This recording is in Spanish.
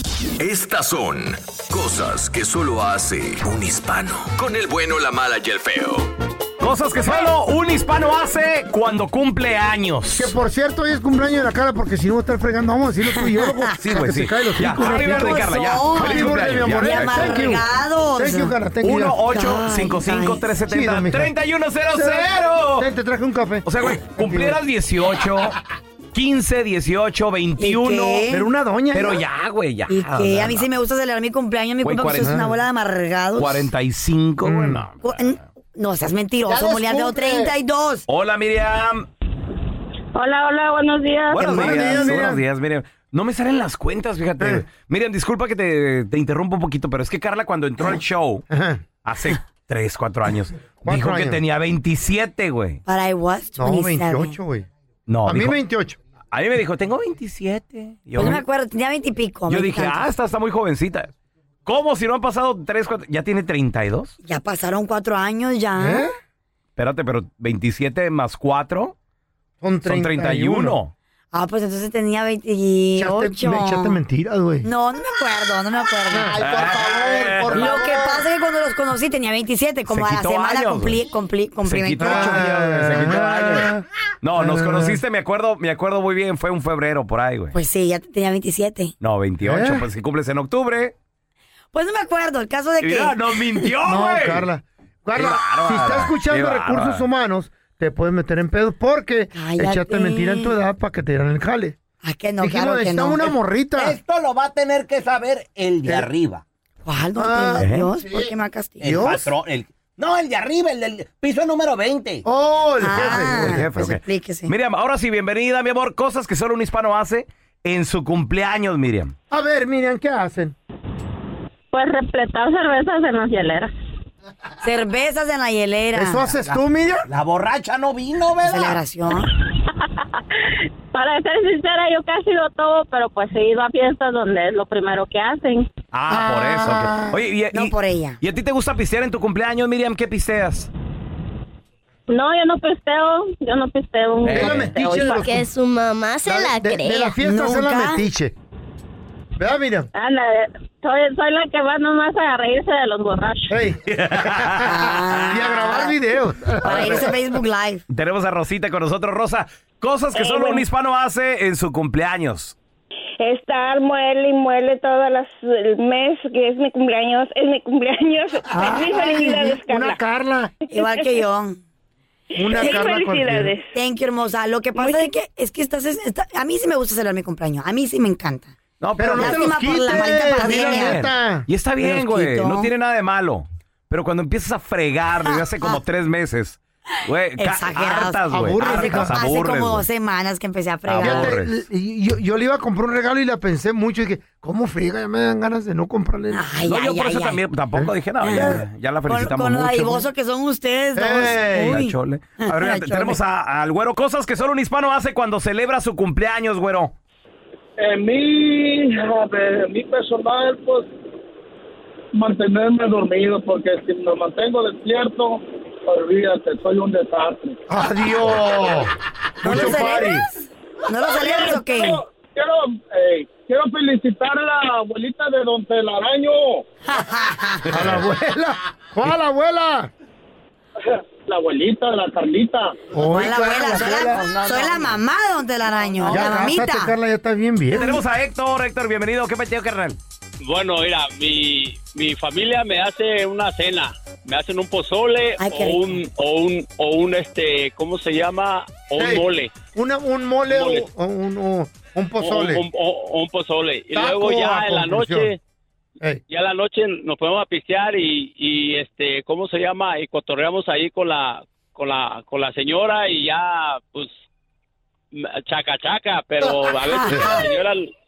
Estas son cosas que solo hace un hispano. Con el bueno, la mala y el feo. Cosas que solo un hispano hace cuando cumple años. Que por cierto, hoy es cumpleaños de la cara porque si no va a estar fregando, vamos a decirlo tú y yo. loco, Sí, para güey, que sí. se caigan los Ya, cinco arriba, ratitos. Ricardo, ya. Son Feliz Happy birthday, cumpleaños, mi amor. ya. Yeah, thank you. amargados. Thank you, Carla, thank you. 1 8 Ay, 55 Chido, 370 mija. 3100 Ten, Te traje un café. O sea, güey, cumplieras 18, 15, 18, 21. ¿Y qué? Pero una doña. Pero ¿no? ya, Ah, güey, ya. Y que a mí No, sí me gusta celebrar mi cumpleaños, mi Güey, cumpleaños porque soy cuarenta- una bola de amargados. 45, Mm. güey, no. Cu- n- No seas mentiroso, Ya les Molián, tengo cumple. 32. Hola, Miriam. Hola, hola, buenos días. Buenos buenos días, días, Miriam. buenos días, Miriam. No me salen las cuentas, fíjate. Eh. Miriam, disculpa que te, te interrumpa un poquito, pero es que Carla cuando entró al show Eh. Ajá. hace 3, 4 años, Cuatro dijo que años. tenía 27, güey. Para I was No, 27. 28, güey. No, a mí dijo- 28. a mí me dijo, tengo 27. Yo, Pues no me acuerdo, tenía 20 y pico. yo 20 dije, tantos. ah, esta está muy jovencita. ¿Cómo si no han pasado 3, 4? ¿Ya tiene 32? Ya pasaron cuatro años ya. ¿Eh? Espérate, pero 27 más 4 Son son 31. Ah, pues entonces tenía Echaste, 28. me echaste mentiras, güey. No, no me acuerdo, no me acuerdo. Ah, por Lo que pasa es que cuando los conocí tenía 27, como eh, Se a la quitó semana años, cumplí, güey. cumplí, cumplí Ah. Se quitó 28. años, güey, se quitó años. No, nos Ah. conociste, me acuerdo, me acuerdo muy bien, fue un febrero por ahí, güey. Pues sí, ya tenía 27. No, 28, ¿Eh? pues si cumples en octubre. Pues no me acuerdo, el caso de que... Mira, nos mintió, No, güey. Carla. Carla, bárbara, si estás escuchando qué bárbara. recursos humanos, te puedes meter en pedo porque Cállate. echaste mentira en tu edad para que te dieran el jale. Ah, que no, Dijimos, claro que no. necesitamos una morrita. Eh, Esto lo va a tener que saber el de arriba. ¿Cuál? No, Ah, pero, ¿eh? Dios, Sí. ¿por qué me ha castigado? El patrón. el- no, el de arriba, el del piso número 20. Oh, el Ah, jefe. el jefe, pues ok. explíquese. Miriam, ahora sí, bienvenida, mi amor. Cosas que solo un hispano hace en su cumpleaños, Miriam. A ver, Miriam, ¿qué hacen? Pues repletar cervezas en las hieleras. Cervezas en la hielera. ¿Eso haces tú, Miriam? La borracha no vino, La ¿verdad? Celebración. Para ser sincera, yo casi lo todo, pero pues he ido a fiestas donde es lo primero que hacen. Ah, Ah. por eso. ok. Oye, y, No pues, y- por ella. ¿Y a ti te gusta pistear en tu cumpleaños, Miriam? ¿Qué pisteas? No, yo no pisteo, yo no pisteo. Eh, Es Yo la no pisteo, metiche de los... Que su mamá se la, de, cree. de la fiesta es la Nunca. metiche. ¿Verdad, Miriam? Anda, soy, soy la que va nomás a reírse de los borrachos. Ey. y a grabar videos. Ah. Para irse a Facebook Live. Tenemos a Rosita con nosotros, Rosa. Cosas que Eh, solo un bueno. hispano hace en su cumpleaños. Estar muele y muele todo el mes que es mi cumpleaños, es mi cumpleaños. Mis felicidades, Ah, Carla. una Carla. Igual que yo. Una Mis Carla cualquiera. felicidades. Thank you, hermosa. Lo que pasa es que, es que estás... está- a mí sí me gusta celebrar mi cumpleaños. A mí sí me encanta. No, Pero no te los Lástima por la maldita quites, di pandemia. la Bien. neta. Y está bien, Los güey. quito. No tiene nada de malo. Pero cuando empiezas a fregar desde hace como tres meses, güey, ca- Exagerados. hartas, güey. Aburres, Hace, hartas, como- hace aburres, como güey. dos semanas que empecé a fregar. Aburre. Fíjate, Torres. y yo, yo le iba a comprar un regalo y la pensé mucho y dije, ¿cómo friega? Ya me dan ganas de no comprarle. nada. Ay, no, ay, yo por ay, eso ay. también tampoco dije nada. Ya, ya la Con, felicitamos con lo mucho. güey. Eh, daivosos que son ustedes dos. Ey, Uy. La chole. A ver, La mira, te- chole. tenemos a- al güero. Cosas que solo un hispano hace cuando celebra su cumpleaños, güero. En mí, a ver, en mi personal, pues mantenerme dormido, porque si me mantengo despierto, olvídate, soy un desastre. ¡Adiós! ¿No lo Mucho party. celebras? ¿No lo celebras o qué? Quiero, quiero, eh, quiero felicitar a la abuelita de Don Telaraño, ¡A la abuela! ¡Cuál abuela! la abuelita, la Carlita. Oye, Hola, Carla, abuela, soy la, Carla. soy la mamá de Don Telaraño, Ya la mamita. cásate, Carla, ya está bien bien. Tenemos a Héctor. Héctor, bienvenido. ¿Qué metido, carnal? Bueno, mira, mi, mi familia me hace una cena, me hacen un pozole Ay, qué rico. o un o un o un este, ¿cómo se llama? O un Ey, mole, una- un mole, o- Mole. O, un, o- un o pozole. un, o- o un pozole y Taco luego ya a en la conclusión. noche, Ey. ya en la noche nos ponemos a pistear y, y este, ¿cómo se llama? Y cotorreamos ahí con la con la con la señora y ya pues m- chaca chaca, pero a veces la señora